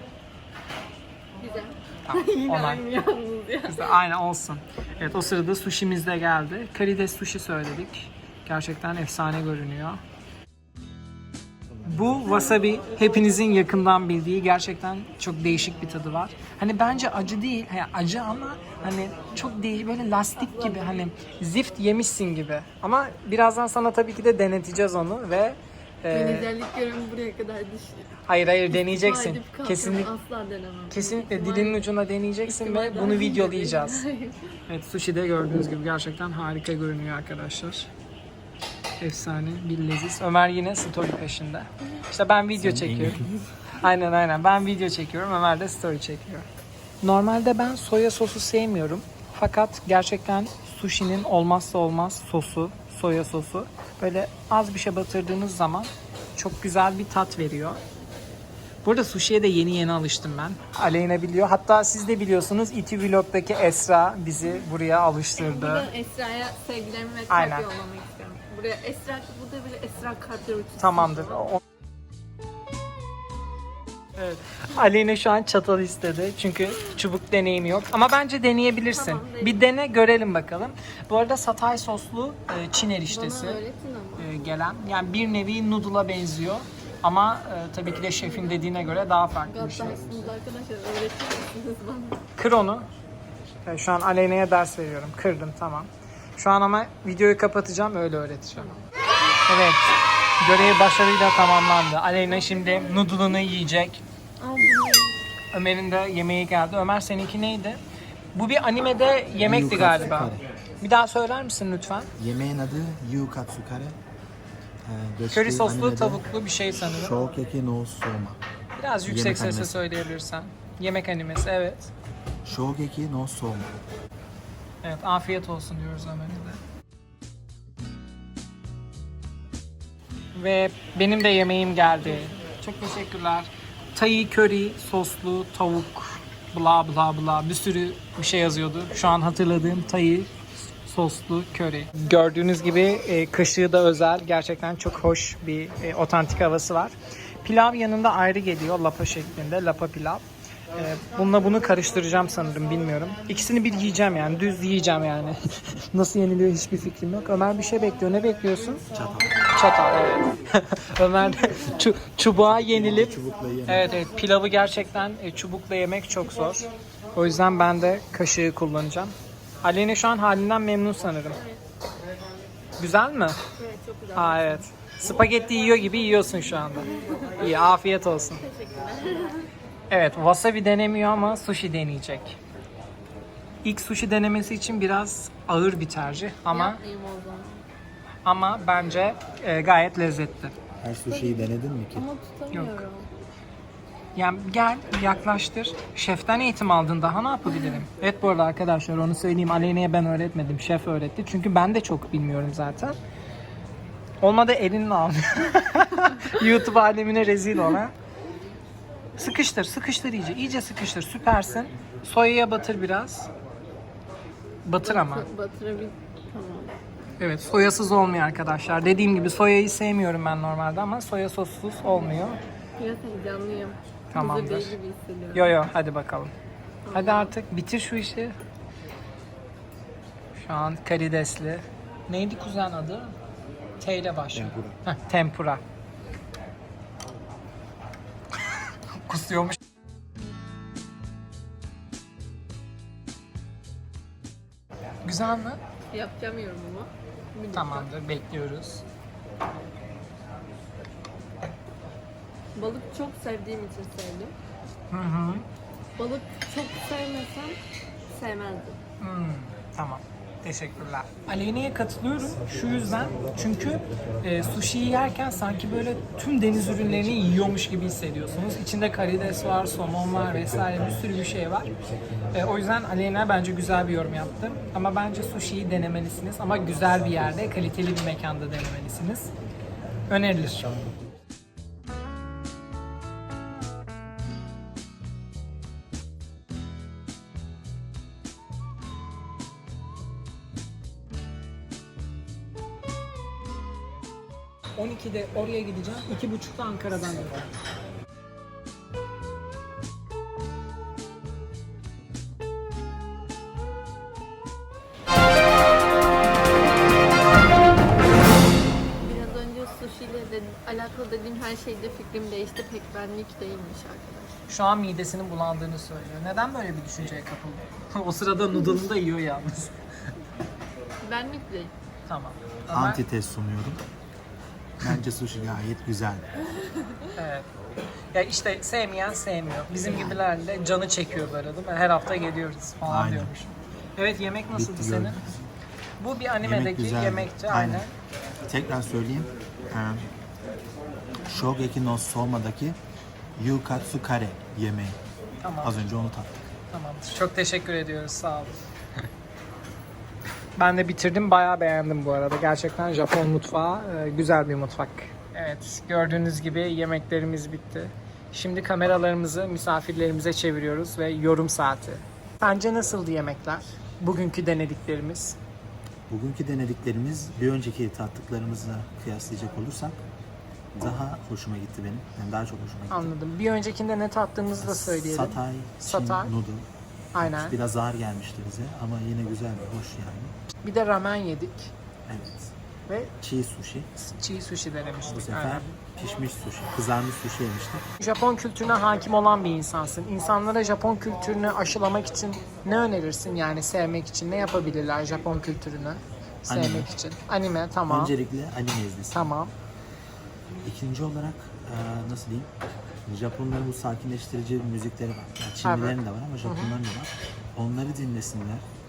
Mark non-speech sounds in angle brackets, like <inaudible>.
Tamam, <laughs> onay. yalnız ya. Güzel, aynen olsun. Evet o sırada sushimiz de geldi. Karides sushi söyledik. Gerçekten efsane görünüyor. Bu wasabi hepinizin yakından bildiği gerçekten çok değişik bir tadı var. Hani bence acı değil, yani acı ama hani çok değişik böyle lastik gibi hani zift yemişsin gibi. Ama birazdan sana tabii ki de deneteceğiz onu ve e, Menajerlik görevimi buraya kadar düş. hayır hayır deneyeceksin. Kalkmam, Kesinlikle Asla denemem. kesinlikle İhtimal- dilinin ucuna deneyeceksin ve ihtimal bunu videolayacağız. <laughs> değil. Evet sushi de gördüğünüz gibi gerçekten harika görünüyor arkadaşlar. Efsane bir leziz. Ömer yine story peşinde. İşte ben video çekiyorum. <laughs> Aynen aynen ben video çekiyorum Ömer de story çekiyor. Normalde ben soya sosu sevmiyorum. Fakat gerçekten sushi'nin olmazsa olmaz sosu, soya sosu. Böyle az bir şey batırdığınız zaman çok güzel bir tat veriyor. Burada sushi'ye de yeni yeni alıştım ben. Aleyna biliyor. Hatta siz de biliyorsunuz İTÜ Vlog'daki Esra bizi buraya alıştırdı. Buradan Esra'ya sevgilerimi ve kalp yollamak istiyorum. Buraya Esra, burada bile Esra uçuşsun. Tamamdır. O- Evet. Aleyna şu an çatal istedi. Çünkü çubuk deneyimi yok. Ama bence deneyebilirsin. Tamam, bir dene görelim bakalım. Bu arada satay soslu e, Çin eriştesi e, gelen. Yani bir nevi noodle'a benziyor. Ama e, tabii ki de şefin dediğine göre daha farklı bir şey. Arkadaşlar bana? Kır onu. Evet, şu an Aleyna'ya ders veriyorum. Kırdım tamam. Şu an ama videoyu kapatacağım öyle öğreteceğim. Evet. Görev başarıyla tamamlandı. Aleyna şimdi noodle'ını yiyecek. Ömer'in de yemeği geldi. Ömer seninki neydi? Bu bir animede yemekti galiba. Bir daha söyler misin lütfen? Yemeğin adı Yukatsu Kare. Ee, geçtiği Köri soslu animede tavuklu bir şey sanırım. Shokeki no Soma. Biraz yüksek Yemek sesle animesi. söyleyebilirsen. Yemek animesi evet. Shokeki no Soma. Evet afiyet olsun diyoruz Ömer'e de. Ve benim de yemeğim geldi. Çok teşekkürler. Tayi köri, soslu, tavuk, bla bla bla bir sürü bir şey yazıyordu. Şu an hatırladığım tayi soslu köri. Gördüğünüz gibi e, kaşığı da özel. Gerçekten çok hoş bir e, otantik havası var. Pilav yanında ayrı geliyor lapa şeklinde. Lapa pilav. Ee, bununla bunu karıştıracağım sanırım bilmiyorum. İkisini bir yiyeceğim yani düz yiyeceğim yani. <laughs> Nasıl yeniliyor hiçbir fikrim yok. Ömer bir şey bekliyor. Ne bekliyorsun? Çatal. Çatal evet. <laughs> Ömer de çu- çubuğa yenilip Çubukla yemek. Evet evet pilavı gerçekten e, çubukla yemek çok zor. O yüzden ben de kaşığı kullanacağım. Aleyna şu an halinden memnun sanırım. Güzel mi? Evet çok güzel. Ha evet. Spagetti yiyor gibi yiyorsun şu anda. İyi afiyet olsun. <laughs> Evet wasabi denemiyor ama sushi deneyecek. İlk sushi denemesi için biraz ağır bir tercih ama Yapmayayım o zaman. ama bence e, gayet lezzetli. Her sushi'yi denedin mi ki? Ama tutamıyorum. Yani gel yaklaştır. Şeften eğitim aldın daha ne yapabilirim? <laughs> Evet bu arada arkadaşlar onu söyleyeyim. Aleyna'ya ben öğretmedim. Şef öğretti. Çünkü ben de çok bilmiyorum zaten. Olmadı elinle al. <laughs> YouTube alemine rezil ona. Sıkıştır, sıkıştır iyice. İyice sıkıştır. Süpersin. Soyaya batır biraz. Batır ama. Batırabil. Tamam. Evet soyasız olmuyor arkadaşlar. Dediğim gibi soyayı sevmiyorum ben normalde ama soya sossuz olmuyor. Biraz heyecanlıyım. Tamamdır. Değil gibi hissediyorum. Yo yo hadi bakalım. Hadi artık bitir şu işi. Şu an karidesli. Neydi kuzen adı? T ile başlıyor. Tempura. Heh, tempura. Kusuyormuş. Güzel mi? Yapacağım yorumumu. Bir. Tamamdır bekliyoruz. Balık çok sevdiğim için sevdim. Hı hı. Balık çok sevmesem sevmezdim. Hmm, tamam. Teşekkürler. Aleyna'ya katılıyorum şu yüzden çünkü e, sushi'yi yerken sanki böyle tüm deniz ürünlerini yiyormuş gibi hissediyorsunuz. İçinde karides var, somon var vesaire bir sürü bir şey var. E, o yüzden Aleyna bence güzel bir yorum yaptı. Ama bence sushi'yi denemelisiniz ama güzel bir yerde, kaliteli bir mekanda denemelisiniz. Önerilir. ...12'de oraya gideceğim. 2.30'da Ankara'dan döneceğim. Biraz önce sushi ile de, alakalı dediğim her şeyde fikrim değişti. Pek benlik değilmiş arkadaşlar. Şu an midesinin bulandığını söylüyor. Neden böyle bir düşünceye kapıldı? <laughs> o sırada noodle'ını da yiyor yalnız. Benlik değil. tamam. Ama, Antites sunuyorum. Bence sushi gayet güzel. evet. Ya işte sevmeyen sevmiyor. Bizim gibilerle canı çekiyor böyle değil mi? Her hafta geliyoruz falan Aynen. diyormuş. Evet yemek nasıldı Bitti, senin? gördüm. Bu bir animedeki güzeldi. yemekti aynen. Tekrar söyleyeyim. Ee, Shogeki no Soma'daki Yukatsu Kare yemeği. Tamam. Az önce onu tattık. Tamamdır. Çok teşekkür ediyoruz. Sağ olun. Ben de bitirdim. Bayağı beğendim bu arada. Gerçekten Japon mutfağı e, güzel bir mutfak. Evet, gördüğünüz gibi yemeklerimiz bitti. Şimdi kameralarımızı misafirlerimize çeviriyoruz ve yorum saati. Sence nasıldı yemekler? Bugünkü denediklerimiz. Bugünkü denediklerimiz bir önceki tattıklarımızla kıyaslayacak olursak daha hoşuma gitti benim. Yani daha çok hoşuma gitti. Anladım. Bir öncekinde ne tattığımızı da söyleyelim. Satay, Çin Satay. noodle. Aynen. Biraz ağır gelmişti bize ama yine güzel ve hoş yani. Bir de ramen yedik Evet. ve Çiğ sushi. çiğ sushi denemiştik. Bu sefer Aynen. pişmiş sushi, kızarmış sushi yemiştik. Japon kültürüne hakim olan bir insansın. İnsanlara Japon kültürünü aşılamak için ne önerirsin yani sevmek için ne yapabilirler Japon kültürünü sevmek Anime. için? Anime tamam. Öncelikle anime izlesin. Tamam. İkinci olarak e, nasıl diyeyim? Japonların bu sakinleştirici müzikleri var. Yani Çinlilerin de var ama Japonların da var. Onları dinlesinler.